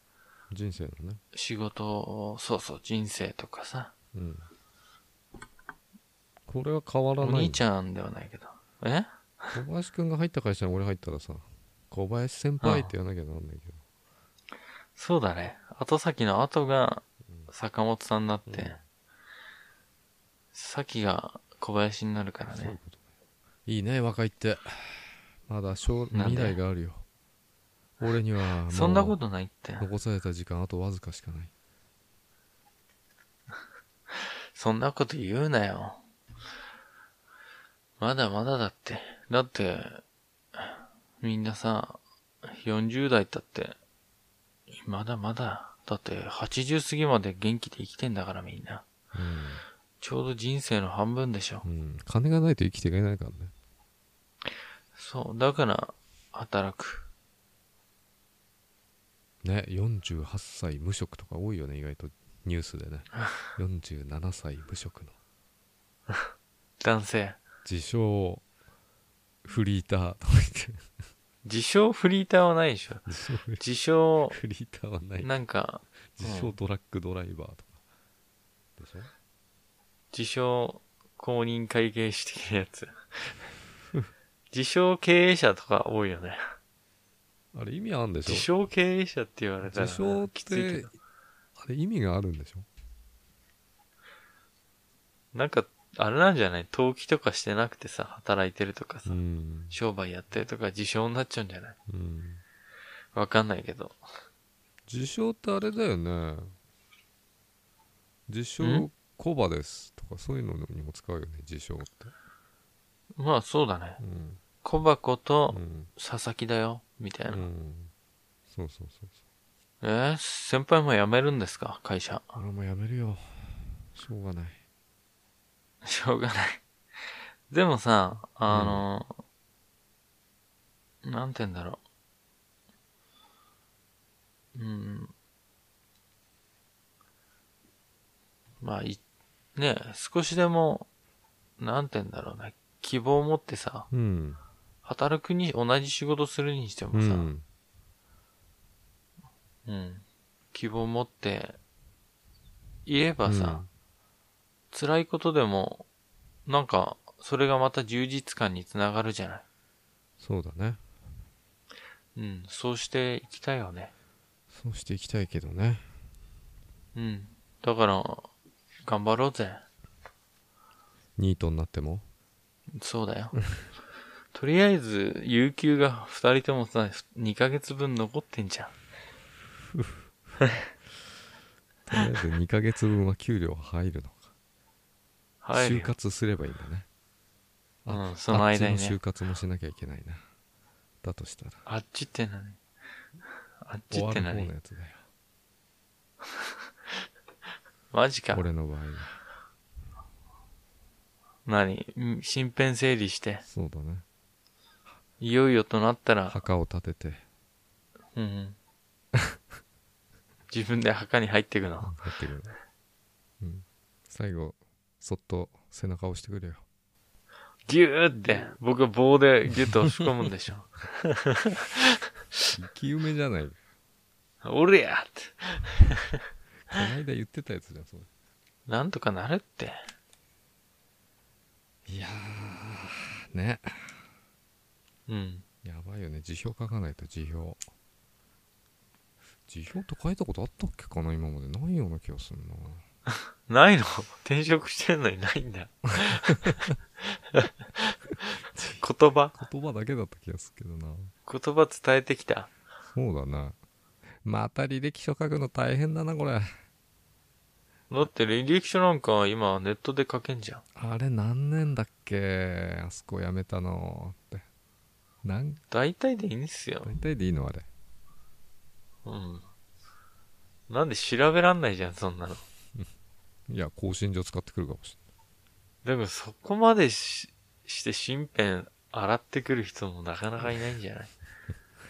人生のね仕事を、そうそう、人生とかさ。うんこれは変わらおない兄のちゃんではないけど。え小林くんが入った会社に俺入ったらさ小林先輩って言わなきゃなんないけどそうだね。後先の後がうん坂本さんになって、うん先が小林になるからそういうね。こといいね若いってまだ将なんで未来があるよ俺にはもうそんなことないって。残された時間あとわずかしかないそんなこと言うなよ。まだまだだって。だって、みんなさ、40代だって、まだまだ、だって80過ぎまで元気で生きてんだからみんな。ちょうど人生の半分でしょう。ん、うん、金がないと生きていけないからねそう、だから、働く。ね48歳無職とか多いよね意外とニュースでね47歳無職の男性。自称フリーターとか言って自称フリーターはないでしょ。自称自称、フリフリーターはないなんか、自称ドラッグドライバーとかでしょ自称公認会計士的なやつ。 自称経営者とか多いよね。あれ意味あるんで自しょ称経営者って言われたら自称なっきついけてど。あれ意味があるんでしょなんか、あれなんじゃない登記とかしてなくてさ、働いてるとかさ、うん商売やってるとか自称になっちゃうんじゃないうんわかんないけど。自称ってあれだよね自称んコバですとかそういうのにも使うよね自称ってまあそうだねう。ん小箱とうん、佐々木だよ、みたいうな。ん、そうそうそうえー先輩も辞めるんですか会社。そう俺もやめるよしょうがない しょうがない。でもさ、あの、なんて言うんだろう。うん。まあ、い、ねえ少しでも、なんて言うんだろうね。希望を持ってさ、うん働くに、同じ仕事するにしてうもさ、んうん。希望を持って、言えばさ、うん辛いことでも、なんか、それがまた充実感につながるじゃない。そうだねうん、そうしていきたいよね。そうしていきたいけどねうん。だから、頑張ろうぜ。ニートになってもそうだよ。 とりあえず、有給が二人ともさ、2ヶ月分残ってんじゃん。とりあえず2ヶ月分は給料入るのか入る就よ活すればいいんだねあうん、その間にあっちの就ね。活もしなきゃいけないなだとしたらあっちって何あっち終っわてる方の何やつだよマジか。俺の場合は何うん身辺整理して、そうだねいよいよとなったら、墓を立ててうんうん。自分で墓に入っていくの。入ってくるうん最後そっと背中を押してくれよギューって、僕は棒でギュッと押し込むんでし ょ。生き埋めじゃないこ俺やって。ないだ言ってたやつじゃんそれなんとかなるって。いやーねうん。やばいよね辞表書かないと辞表辞表って書いたことあったっけかな今までないような気がするなないの 転職してんのにないんだ。言葉言葉だけだった気がするけどな言葉伝えてきた。そうだなまた履歴書書くの大変だなこれだって履歴書なんか今ネットで書けんじゃん。あれ何年だっけあそこ辞めたのって何大体でいいんですよ。大体でいいのあれうん。なんで調べらんないじゃん、そんなの。いや更新所使ってくるかもしでもそこまでしして身辺洗ってくる人もなかなかいないんじゃ ない